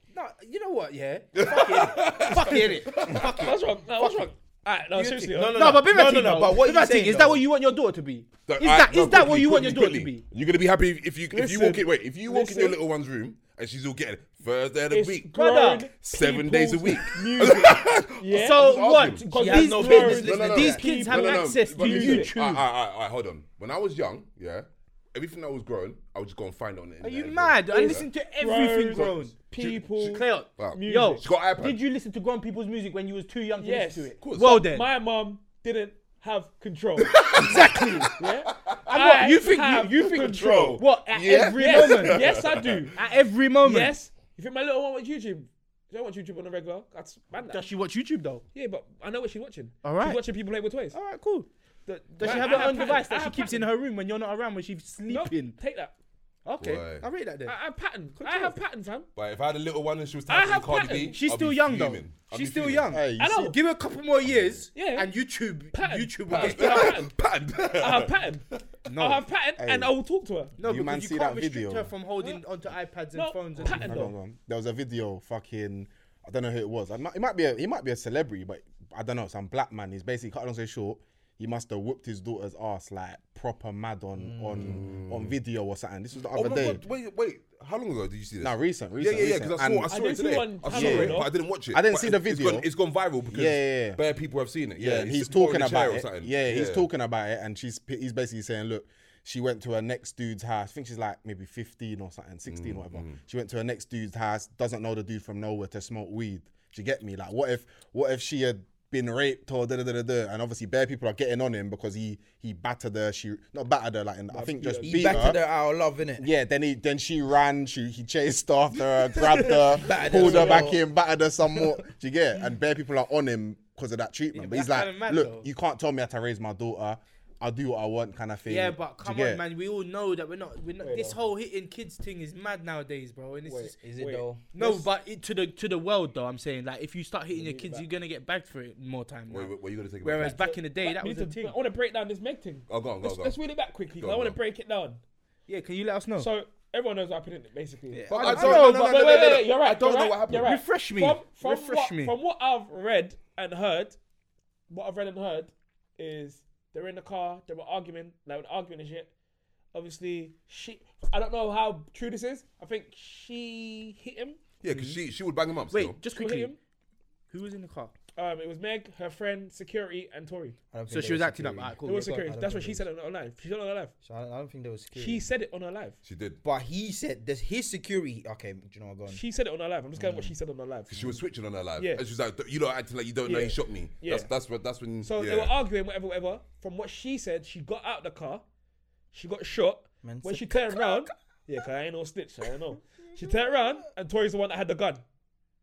No, you know what? Yeah, fuck it, fuck it, innit? What's wrong? No, what's wrong? Alright, no, seriously. No, no, no. but No, Bimati, no, no, but what Bimati, you're saying, is though- that what you want your daughter to be? So, is alright, that is no, that quickly, what you want your quickly, daughter to be? quickly. You're gonna be happy if you if you walk in. Listen. Wait, if you walk in your Listen. little one's room and she's all getting it, Thursday of the It's week, Brother, grown seven days a people's week. Music. yeah. I'm So just what? asking. She Because has these no kids, business listening to these that. kids No, have no, no, access to but listen. YouTube. I, hold on. When I was young, yeah, everything that was growing, I would just go and find it on the Are internet. you and go- mad? I Yeah. listen to everything Grown grown. people. Clear. Wow. Music. Yo, She got iPad. did you listen to grown people's music when you was too young to Yes. listen to it? Of course. Well then, My mum didn't have control. exactly. yeah. And what, I you think you, have you think control. What at Yeah. every Yes. moment? yes, I do. At every moment. Yes. You think my little one watch YouTube? She don't watch YouTube on the regular. That's man. Does she watch YouTube though? yeah, but I know what she's watching. All right. Oh, She's watching people play with toys. All right, cool. Th- Does Right, she have I her have own pattern- device I that she have keeps in her room when you're not around when she's No, sleeping? take that. Okay, Why? I read that then. I have pattern. I Control. have pattern, fam. But if I had a little one and she was I typing have Cardi B, pattern. I'd She's be still young though. fuming. I'd be She's still fuming. young. Hey, you I see- know. Give her a couple more years, Yeah. and YouTube, Pattern. YouTube will get I have pattern. Pattern. I have pattern. I have pattern, and I will talk to her. No, You man because see you can't that restrict video? her from holding onto iPads and No, phones and pattern. Hold on, though. hold on. There was a video, fucking. I don't know who it was. I'm not, it might be a, it might be a celebrity, but I don't know. Some black man. He's basically cut long story short. He must have whooped his daughter's ass like proper mad on on on video or something. This was the Mm. Oh other my day. God, wait, wait. How long ago did you see this? Now recent, Yeah, recent. yeah, yeah. recent. Because I And saw, I saw I it did see today. one I saw camera, it, though. but I didn't watch it. I didn't But see the it's- video. It's gone, it's gone viral because Yeah, yeah, yeah. bare people have seen it. Yeah, Yeah, and it's he's just more talking in the chair about or it. something. Yeah, he's talking about it, and she's he's basically saying, look, she went to her next dude's house. I think she's like maybe 15 or something, 16 or whatever. Mm-hmm. She went to her next dude's house, doesn't know the dude from nowhere to smoke weed. Do you get me? Like, what if what if she had been raped or da da da da da? And obviously, bare people are getting on him because he he battered her. She not battered her, like and I think just He beat battered her. her out of love, innit? Yeah, then he then she ran, she he chased after her, grabbed her, Battered pulled her her back some in, battered her some more. Do you get? it? And bare people are on him because of that treatment. but he's Mm. that's like, kinda mad look, though." you can't tell me how to raise my daughter. I'll do what I want, kind of thing. Yeah, Do but you come get it? on, man. We all know that we're not. We're not. this whole hitting kids thing is mad nowadays, bro. And it's just, Is it Wait. though? no, but it, to the to the world though, I'm saying like if you start hitting your kids, you're gonna get bagged for it more time. now. Wait, wait, what are you gonna take? Whereas about? back in the day, that We was a need to- thing. I want to break down this Meg thing. oh, go on, go on, let's, go on. let's wheel it back quickly. 'cause Go I on, want go to on. break it down. Yeah, can you let us know? So everyone knows my opinion, basically. Yeah. But I I don't don't know, but know. no, wait, no, no, wait, no, no. wait, you're right. I don't you're know right, what happened. You're right. Refresh me. From, from Refresh what, me. From what I've read and heard, what I've read and heard is they're in the car. They were arguing. They were arguing and shit. Obviously, she. I don't know how true this is. I think she hit him. Yeah, because she she would bang him up. Wait, still. just She hit quickly. him. Who was in the car? Um, it was Meg, her friend, security, and Tori. I don't So think she there was acting up. security. Alright, It Oh cool. was yeah, go on. security. That's what she said on her live. She said on her live. So I don't, I don't think there was security. She said it on her live. she did. but he said there's his security. Okay, do you know what? Go on. She said it on her live. I'm just going what she said on her live. She was switching on her life. Yeah. And she was like, "You lot acting like you don't know Yeah. you shot me." Yeah. That's that's what that's when. So yeah. they were arguing, whatever, whatever. From what she said, she got out the car, she got shot. Man when said, she turned around, yeah, 'cause I ain't no snitch, I don't know. She turned around, and Tori's the one that had the gun.